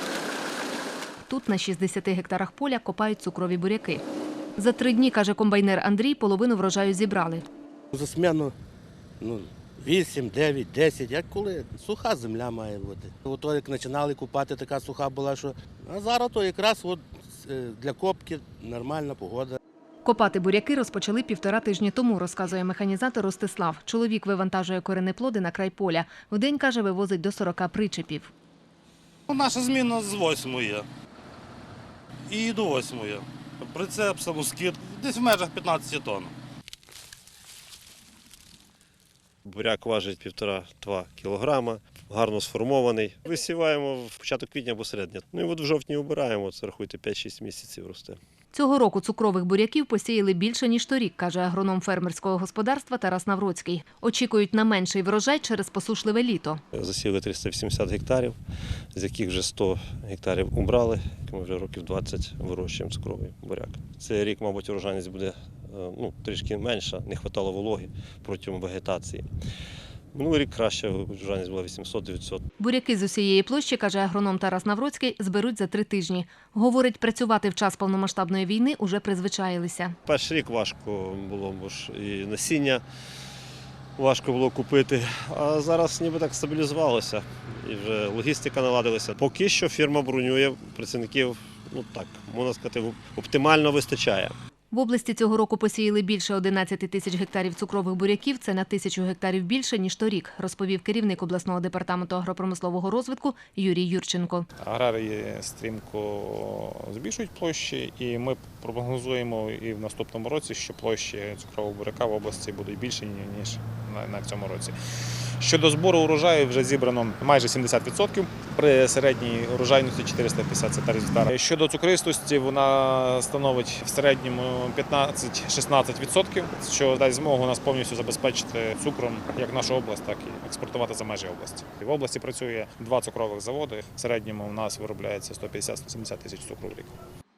Тут на 60 гектарах поля копають цукрові буряки. За три дні, каже комбайнер Андрій, половину врожаю зібрали. За смену ну, 8, 9, 10, як коли. Суха земля має бути. Ото як починали купати, така суха була, що. А зараз то якраз от е, для копки нормальна погода. Копати буряки розпочали півтора тижні тому, розказує механізатор Ростислав. Чоловік вивантажує коренеплоди на край поля. Вдень, каже, вивозить до 40 причепів. Ну, Наша зміна з 8 і до 8. Прицеп, самоскид, десь в межах 15 тонн. Буряк важить 1,5-2 кілограма, гарно сформований. Висіваємо в початок квітня або середня. Ну і от в жовтні обираємо, це рахуйте 5-6 місяців росте. Цього року цукрових буряків посіяли більше, ніж торік, каже агроном фермерського господарства Тарас Навроцький. Очікують на менший врожай через посушливе літо. Засіли 380 гектарів, з яких вже 100 гектарів убрали. Ми вже років 20 вирощуємо цукровий буряк. Цей рік, мабуть, урожайність буде е, ну, трішки менша, не вистачало вологи протягом вегетації. Минулий рік краще урожайність була 800-900. Буряки з усієї площі, каже агроном Тарас Навроцький, зберуть за три тижні. Говорить, працювати в час повномасштабної війни уже призвичаїлися. Перший рік важко було, бо ж і насіння важко було купити. А зараз ніби так стабілізувалося і вже логістика наладилася. Поки що фірма бронює працівників, ну так, можна сказати, оптимально вистачає. В області цього року посіяли більше 11 тисяч гектарів цукрових буряків. Це на тисячу гектарів більше, ніж торік, розповів керівник обласного департаменту агропромислового розвитку Юрій Юрченко. Аграрії стрімко збільшують площі, і ми прогнозуємо і в наступному році, що площі цукрового буряка в області будуть більші ніж на цьому році. Щодо збору урожаю, вже зібрано майже 70% при середній урожайності 450 центнерів з гектара. Щодо цукристості, вона становить в середньому 15-16%, що дасть змогу нас повністю забезпечити цукром як нашу область, так і експортувати за межі області. В області працює два цукрових заводи. В середньому у нас виробляється 150-170 тисяч цукру в рік.